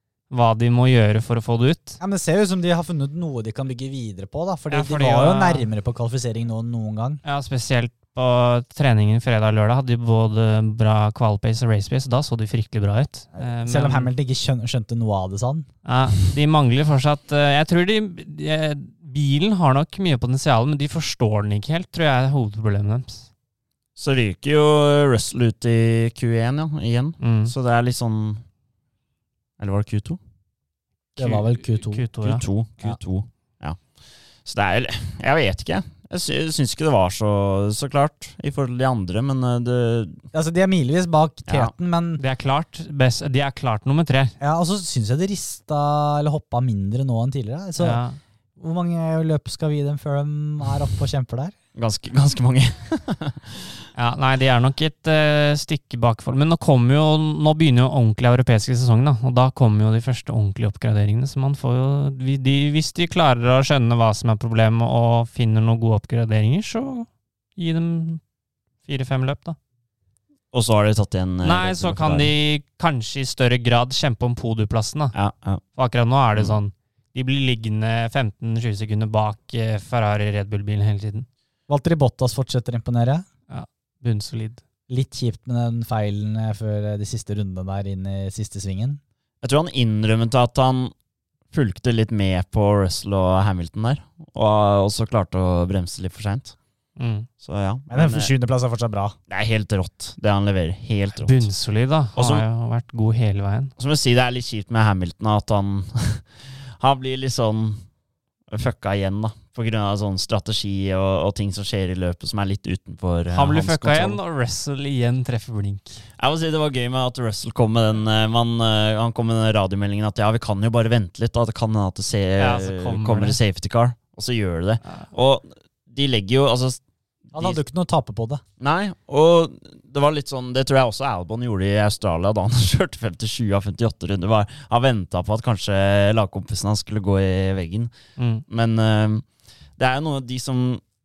hva de må gjøre for å få det ut. Ja, men Det ser jo ut som de har funnet noe de kan bygge videre på. da, fordi, Ja, fordi de var jo å- nærmere på kvalifisering nå enn noen gang. Ja, spesielt på treningen fredag og lørdag hadde de både bra kvalpace og racepace, og da så de fryktelig bra ut. Eh, Selv om men- Hamilton ikke skjøn- skjønte noe av det sånn. Ja, de mangler fortsatt eh, Jeg tror de, de Bilen har nok mye potensial, men de forstår den ikke helt, tror jeg er hovedproblemet deres. Så ryker jo Russell ut i Q1 ja, igjen. Mm. Så det er litt sånn Eller var det Q2? Det var vel Q2. Q2 ja. Q2. Q2. Ja. Så det er Jeg vet ikke, jeg. Jeg sy- syns ikke det var så, så klart i forhold til de andre, men eh, det Altså, De er milevis bak teten, Ja. men De er klart best, De er klart nummer tre. ja, og så syns jeg det rista eller hoppa mindre nå enn tidligere. Så ja. Hvor mange løp skal vi gi dem før de er oppe og kjemper der? Ganske, ganske mange. ja, Nei, de er nok et eh, stykke bak for Men nå kommer jo Nå begynner jo ordentlig europeiske sesong, da. Og da kommer jo de første ordentlige oppgraderingene. Så man får jo vi- de, Hvis de klarer å skjønne hva som er problemet, og finner noen gode oppgraderinger, så gi dem fire-fem løp, da. Og så har de tatt igjen eh, Nei, Red så Bull og kan Ferrari. de kanskje i større grad kjempe om podieplassen. da. ja, ja. For akkurat nå er det Mm. sånn De blir liggende 15-20 sekunder bak eh, Ferrari Red Bull-bilen hele tiden. Valtteri Bottas fortsetter å imponere. Bunnsolid. Litt kjipt med den feilen eh, før eh, de siste rundene der inn i siste svingen. Jeg tror han innrømmet at han fulgte litt med på Russell og Hamilton der, og også klarte å bremse litt for seint. Mm. Så ja. Men Men, den eh, sjuendeplass er fortsatt bra. det er helt rått, det han leverer. Helt rått. Bunnsolid, da. Og så- Har jo vært god hele veien. Så må jeg si det er litt kjipt med Hamilton at han Han blir litt sånn fucka igjen, da. På grunn av sånn strategi og, og ting som skjer i løpet som er litt utenfor eh, Han blir hans fucka igjen, kontroll. og Russell igjen treffer blink. Jeg må si Det var gøy med at Russell kom med den eh, man, eh, Han kom med den radiomeldingen at ja, vi kan jo bare vente litt, da. Det kan hende at det ser, Ja, så kommer kommer, det det. safety car. Og så gjør det det. Og de legger jo altså Han hadde jo ikke noe å tape på det. Nei, og det var litt sånn Det tror jeg også Albon gjorde i Australia da han kjørte 57 av 58 runder. Var, han venta på at kanskje lagkompisen hans skulle gå i veggen. Mm. Men eh, det er jo noe de som